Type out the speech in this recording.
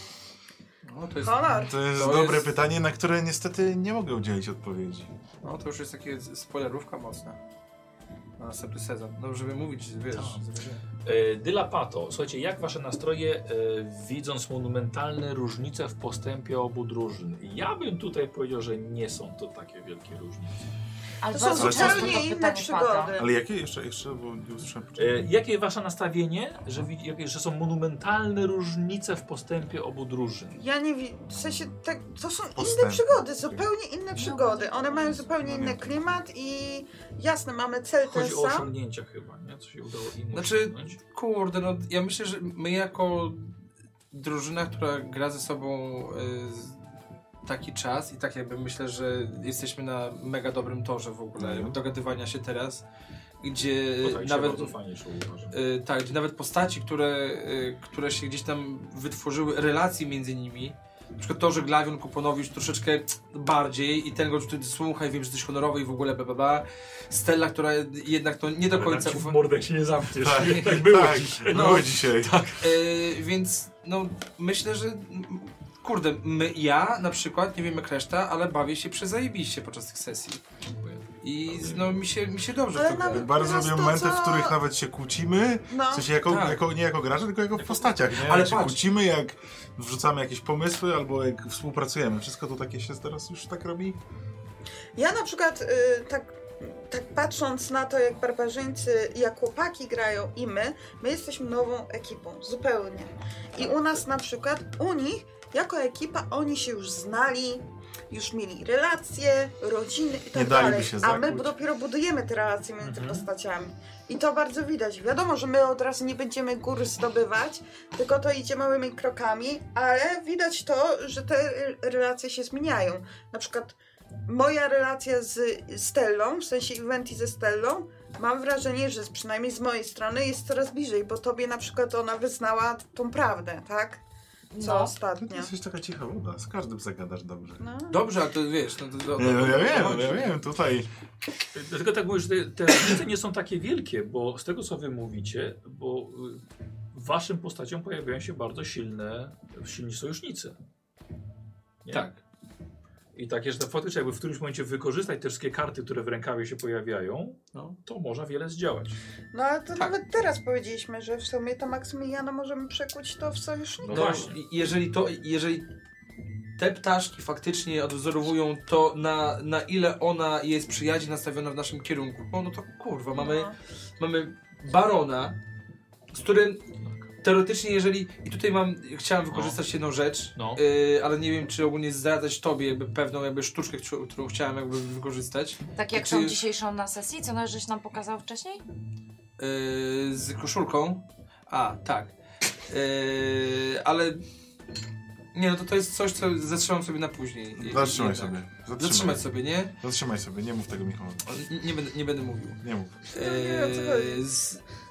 No to, jest, Honor. To jest To dobre jest- pytanie, na które niestety nie mogę udzielić odpowiedzi. no to już jest takie z- spoilerówka mocna. Na następny sezon. No żeby mówić, wiesz. Tak. żeby- E, Dylapato, słuchajcie, jak wasze nastroje e, widząc monumentalne różnice w postępie obu drużyn? Ja bym tutaj powiedział, że nie są to takie wielkie różnice. ale To są bardzo często zupełnie to inne pytanie pada. przygody. Ale jakie jeszcze, jeszcze, bo nie usłyszałem. E, jakie wasze nastawienie, że, wi- jakie, że są monumentalne różnice w postępie obu drużyn? Ja nie wiem, w sensie tak, to są Postępy. inne przygody, zupełnie No, inne przygody. One mają zupełnie inny klimat i jasne, mamy cel ten Chodzi o sam. osiągnięcia chyba, nie? Co się udało innym Znaczy- osiągnąć. Kurde, no ja myślę, że my jako drużyna, która gra ze sobą y, z- taki czas i tak jakby myślę, że jesteśmy na mega dobrym torze w ogóle Mhm. dogadywania się teraz, gdzie Bo tak się nawet bardzo fajnie czuł, uważam. Y, tak, gdzie nawet postaci, które, y, które się gdzieś tam wytworzyły, relacji między nimi. Na przykład to, że Glawion Kuponowicz troszeczkę bardziej i ten go tutaj słuchaj, wiem, że jesteś honorowy i w ogóle bla, bla, bla. Stella, która jednak to nie do końca w ufa. mordek się nie zamkniesz. Tak, tak było tak, dzisiaj. Było dzisiaj. Y, więc no myślę, że mm, kurde, my, ja na przykład, nie wiem jak reszta, ale bawię się przezajebiście podczas tych sesji. I no mi się, mi się dobrze Ale w to gra. nawet- Bardzo Teraz lubię to, momenty, w co- których nawet się kłócimy. No, W sensie jako, Tak. jako, nie jako gracze, tylko jako w postaciach, nie? Ale jak się patrz. kłócimy, jak wrzucamy jakieś pomysły, albo jak współpracujemy. Wszystko to takie się teraz już tak robi. ja na przykład y, tak, tak patrząc na to, jak barbarzyńcy, jak chłopaki grają i my, my jesteśmy nową ekipą, zupełnie. I u nas na przykład, u nich, jako ekipa, oni się już znali, już mieli relacje, rodziny i tak Nie daliby dalej. się a my zakłuć. dopiero budujemy te relacje między Mhm. postaciami. I to bardzo widać. Wiadomo, że my od razu nie będziemy gór zdobywać, tylko to idzie małymi krokami, ale widać to, że te re- relacje się zmieniają. Na przykład moja relacja z Stellą, w sensie eventy ze Stellą, mam wrażenie, że z- przynajmniej z mojej strony jest coraz bliżej, bo tobie na przykład ona wyznała tą prawdę, tak? Co No. Ty to ostatnio. jesteś taka cicha woda, z każdym zagadasz dobrze. No. Dobrze, ale to wiesz, no to, to, Nie, no ja to wiem, chodzi. ja wiem, tutaj. Dlatego tak mówisz, że te- te różnice nie są takie wielkie, bo z tego co wy mówicie, bo y, waszym postaciom pojawiają się bardzo silne, silni sojusznicy. Nie? Tak. I takie, że faktycznie jakby w którymś momencie wykorzystać te wszystkie karty, które w rękawie się pojawiają, No. to można wiele zdziałać. no ale to Tak. nawet teraz powiedzieliśmy, że w sumie to Maksymiliana no, możemy przekuć to w sojusznika. No No, właśnie. i- jeżeli to, jeżeli te ptaszki faktycznie odwzorowują to, na, na ile ona jest przyjaźnie nastawiona w naszym kierunku, no, no to kurwa, mamy, No. mamy barona, z którym teoretycznie jeżeli, i tutaj mam, chciałem wykorzystać jedną rzecz, No. y, ale nie wiem czy ogólnie zdradzać tobie jakby pewną jakby sztuczkę, którą, którą chciałem jakby wykorzystać, Tak jak Czy- tą dzisiejszą na sesji, co żeś nam pokazał wcześniej? y, z koszulką. A, tak. Y, ale nie, no to to jest coś, co zatrzymam sobie na później. Zatrzymaj Jednak. sobie. Zatrzymaj. tak. Zatrzymać sobie, nie? Zatrzymaj sobie, nie mów tego Michałowi. N- Nie będę, nie będę mówił. Nie mów. No nie, o co chodzi? Eee, z,